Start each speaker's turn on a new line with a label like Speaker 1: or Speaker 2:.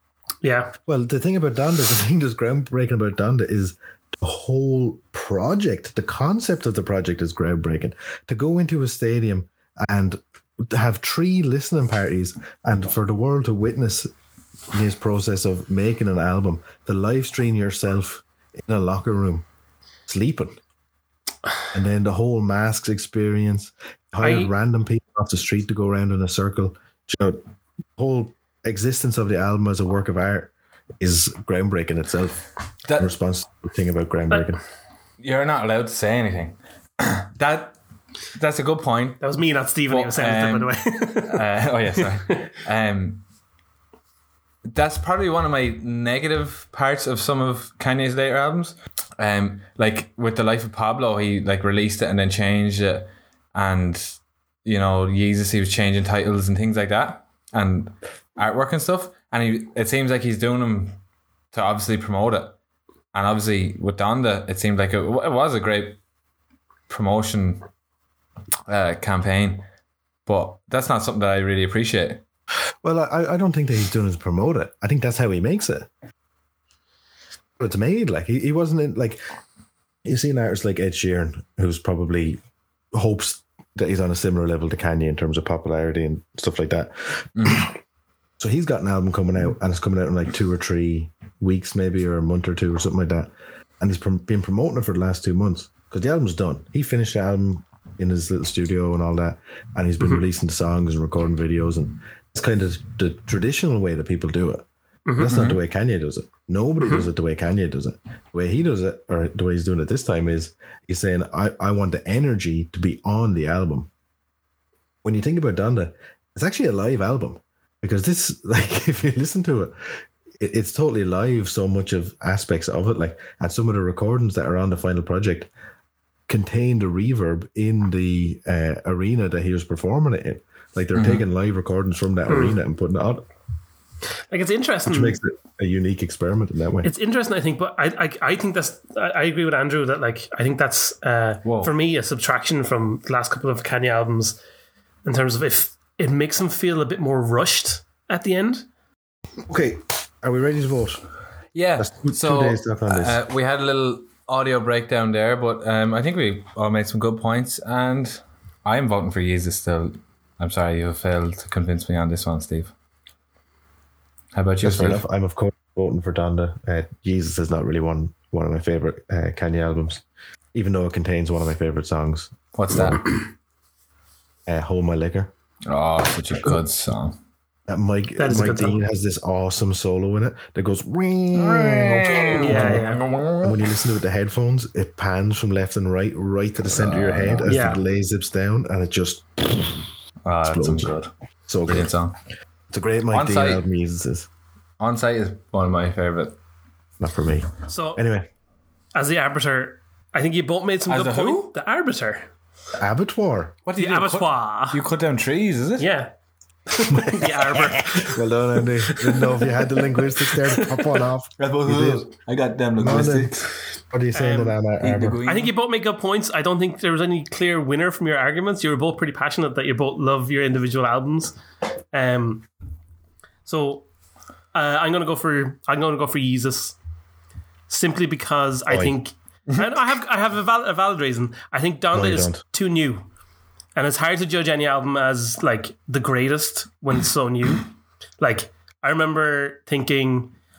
Speaker 1: Yeah.
Speaker 2: Well, the thing about Donda, the thing that's groundbreaking about Donda is the whole project, the concept of the project is groundbreaking. To go into a stadium and have three listening parties and for the world to witness this process of making an album, the live stream yourself in a locker room, sleeping. And then the whole masks experience, hired
Speaker 1: I-
Speaker 2: random people off the street to go around in a circle. You know, the whole existence of the album as a work of art is groundbreaking itself.
Speaker 3: That-
Speaker 2: in response to the thing about groundbreaking.
Speaker 3: You're not allowed to say anything. that that's a good point.
Speaker 1: That was me, not Stephen. who
Speaker 3: Well,
Speaker 1: was saying
Speaker 3: um,
Speaker 1: that, by the way.
Speaker 3: uh, oh yeah, sorry. um, that's probably one of my negative parts of some of Kanye's later albums. Um, like with the Life of Pablo, he like released it and then changed it, and you know Yeezus, he was changing titles and things like that, and artwork and stuff. And he, it seems like he's doing them to obviously promote it. And obviously with Donda, it seemed like it, it was a great promotion uh, campaign but that's not something that I really appreciate.
Speaker 2: Well, I, I don't think that he's doing it to promote it. I think that's how he makes it. But it's made like he, he wasn't in like you see an artist like Ed Sheeran who's probably hopes that he's on a similar level to Kanye in terms of popularity and stuff like that. so he's got an album coming out and it's coming out in like two or three weeks, maybe or a month or two or something like that. And he's prom- been promoting it for the last two months because the album's done. He finished the album in his little studio and all that, and he's been releasing songs and recording videos, and it's kind of the traditional way that people do it. That's not the way Kanye does it. Nobody does it the way Kanye does it. The way he does it, or the way he's doing it this time, is he's saying, I, I want the energy to be on the album. When you think about Donda, it's actually a live album because this, like, if you listen to it, it, it's totally live. So much of aspects of it, like, and some of the recordings that are on the final project contain the reverb in the uh, arena that he was performing it in. Like, they're taking live recordings from that arena and putting it on,
Speaker 1: like it's interesting.
Speaker 2: which makes it a unique experiment in that way.
Speaker 1: It's interesting, I think, but I, I, I think that's I, I agree with Andrew that like I think that's uh,
Speaker 3: Whoa.
Speaker 1: for me a subtraction from the last couple of Kanye albums in terms of if it makes them feel a bit more rushed at the end.
Speaker 2: Okay, are we ready to vote?
Speaker 3: Yeah.
Speaker 2: two
Speaker 3: So
Speaker 2: days left on this.
Speaker 3: uh, we had a little audio breakdown there, but um, I think we all made some good points, and I am voting for Yeezus still. I'm sorry you have failed to convince me on this one, Steve. How about you,
Speaker 2: That's
Speaker 3: Steve?
Speaker 2: fair enough. I'm of course voting for Donda. Uh, Jesus is not really one one of my favorite uh, Kanye albums, even though it contains one of my favorite songs,
Speaker 3: What's that?
Speaker 2: uh, "Hold My Liquor."
Speaker 3: Oh, such a good song.
Speaker 2: That Mike
Speaker 1: That is a
Speaker 2: Mike
Speaker 1: good song.
Speaker 2: Dean has this awesome solo in it that goes. "Wing."
Speaker 3: Ah,
Speaker 1: Yeah,
Speaker 2: And when you listen to it with the headphones, it pans from left and right, right to the center of your head as
Speaker 1: Yeah.
Speaker 2: the delay zips down, and it just
Speaker 3: Ah, that's some
Speaker 2: Explodes.
Speaker 3: good.
Speaker 2: so
Speaker 3: Brilliant
Speaker 2: good.
Speaker 3: song.
Speaker 2: It's a great Mike
Speaker 3: On
Speaker 2: Dean
Speaker 3: site.
Speaker 2: album. Jesus is
Speaker 3: On site is one of my favorite.
Speaker 2: not for me.
Speaker 1: So
Speaker 2: Anyway,
Speaker 1: as the arbiter, I think you both made some
Speaker 3: As
Speaker 1: good
Speaker 3: the who?
Speaker 1: point. The arbiter,
Speaker 2: Abattoir.
Speaker 3: What do
Speaker 1: the abattoir,
Speaker 3: You cut down trees, is it?
Speaker 1: yeah, the arbiter.
Speaker 2: Well done, Andy. Didn't know if you had the linguistics there to pop one off.
Speaker 3: I got them
Speaker 2: What are you saying
Speaker 3: Um,
Speaker 2: to that, Arbor?
Speaker 1: I think you both make good points. I don't think there was any clear winner from your arguments. You were both pretty passionate that you both love your individual albums. Um, so uh, I'm gonna go for I'm gonna go for Yeezus, simply because I
Speaker 2: Oi.
Speaker 1: think I, I have I have a valid, a valid reason. I think Donda
Speaker 2: you
Speaker 1: is
Speaker 2: don't.
Speaker 1: too new, and it's hard to judge any album as like the greatest when it's so new. Like I remember thinking.